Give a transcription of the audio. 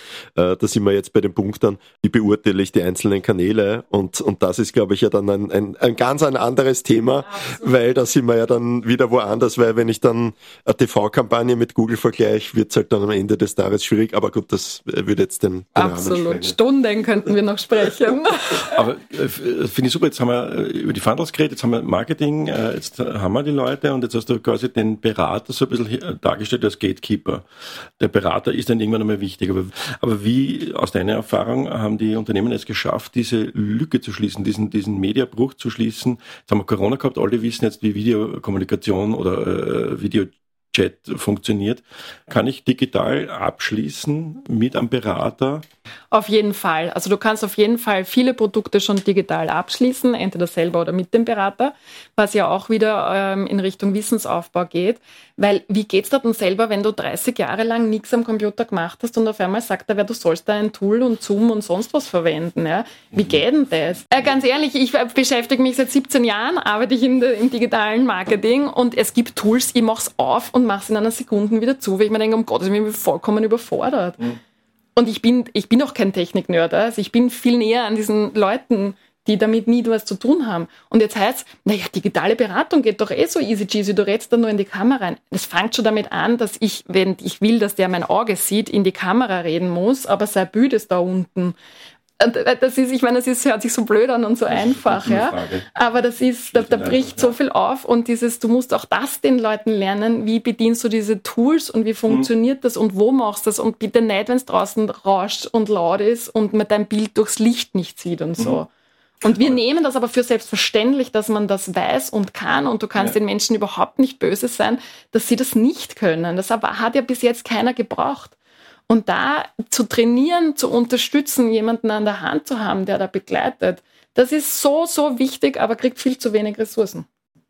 Äh, da sind wir jetzt bei dem Punkt dann, wie beurteile ich die einzelnen Kanäle und, und das ist, glaube ich, ja dann ein, ein, ein ganz ein anderes Thema, Absolut. weil da sind wir ja dann wieder woanders, weil wenn ich dann eine TV-Kampagne mit Google vergleiche, wird es halt dann am Ende des Tages schwierig, aber gut, das würde jetzt den, den Absolut, Rahmen Stunden könnten wir noch sprechen. aber äh, finde ich super, jetzt haben wir äh, über die Funders geredet, jetzt haben wir Marketing, äh, jetzt haben wir die Leute und jetzt hast du quasi den Berater so ein bisschen äh, dargestellt als Gatekeeper. Der Berater ist dann irgendwann einmal wichtig. Aber, aber wie aus deiner Erfahrung haben die Unternehmen es geschafft, diese Lücke zu schließen, diesen, diesen Mediabruch zu schließen? Jetzt haben wir Corona gehabt, alle wissen jetzt, wie Videokommunikation oder äh, Video funktioniert. Kann ich digital abschließen mit einem Berater? Auf jeden Fall. Also du kannst auf jeden Fall viele Produkte schon digital abschließen, entweder selber oder mit dem Berater, was ja auch wieder ähm, in Richtung Wissensaufbau geht. Weil wie geht's dir denn selber, wenn du 30 Jahre lang nichts am Computer gemacht hast und auf einmal sagt er, wer du sollst da ein Tool und Zoom und sonst was verwenden? Ja? Wie geht denn das? Äh, ganz ehrlich, ich beschäftige mich seit 17 Jahren, arbeite ich in der, im digitalen Marketing und es gibt Tools, ich mache es auf und mache es in einer Sekunde wieder zu, weil ich mir denke, um Gottes Willen, ich bin vollkommen überfordert. Mhm. Und ich bin, ich bin auch kein Technik-Nerd. Also ich bin viel näher an diesen Leuten, die damit nie was zu tun haben. Und jetzt heißt naja, digitale Beratung geht doch eh so easy cheesy, du redest da nur in die Kamera rein. Das fängt schon damit an, dass ich, wenn ich will, dass der mein Auge sieht, in die Kamera reden muss, aber Bild ist da unten. Äh, das ist, ich meine, das ist, hört sich so blöd an und so einfach, ja. Aber das ist, da, da bricht so viel auf und dieses, du musst auch das den Leuten lernen, wie bedienst du diese Tools und wie funktioniert mhm. das und wo machst du das und bitte nicht, wenn es draußen rauscht und laut ist und man dein Bild durchs Licht nicht sieht und so. Mhm. Und wir nehmen das aber für selbstverständlich, dass man das weiß und kann und du kannst ja. den Menschen überhaupt nicht böse sein, dass sie das nicht können. Das aber hat ja bis jetzt keiner gebraucht. Und da zu trainieren, zu unterstützen, jemanden an der Hand zu haben, der da begleitet, das ist so, so wichtig, aber kriegt viel zu wenig Ressourcen.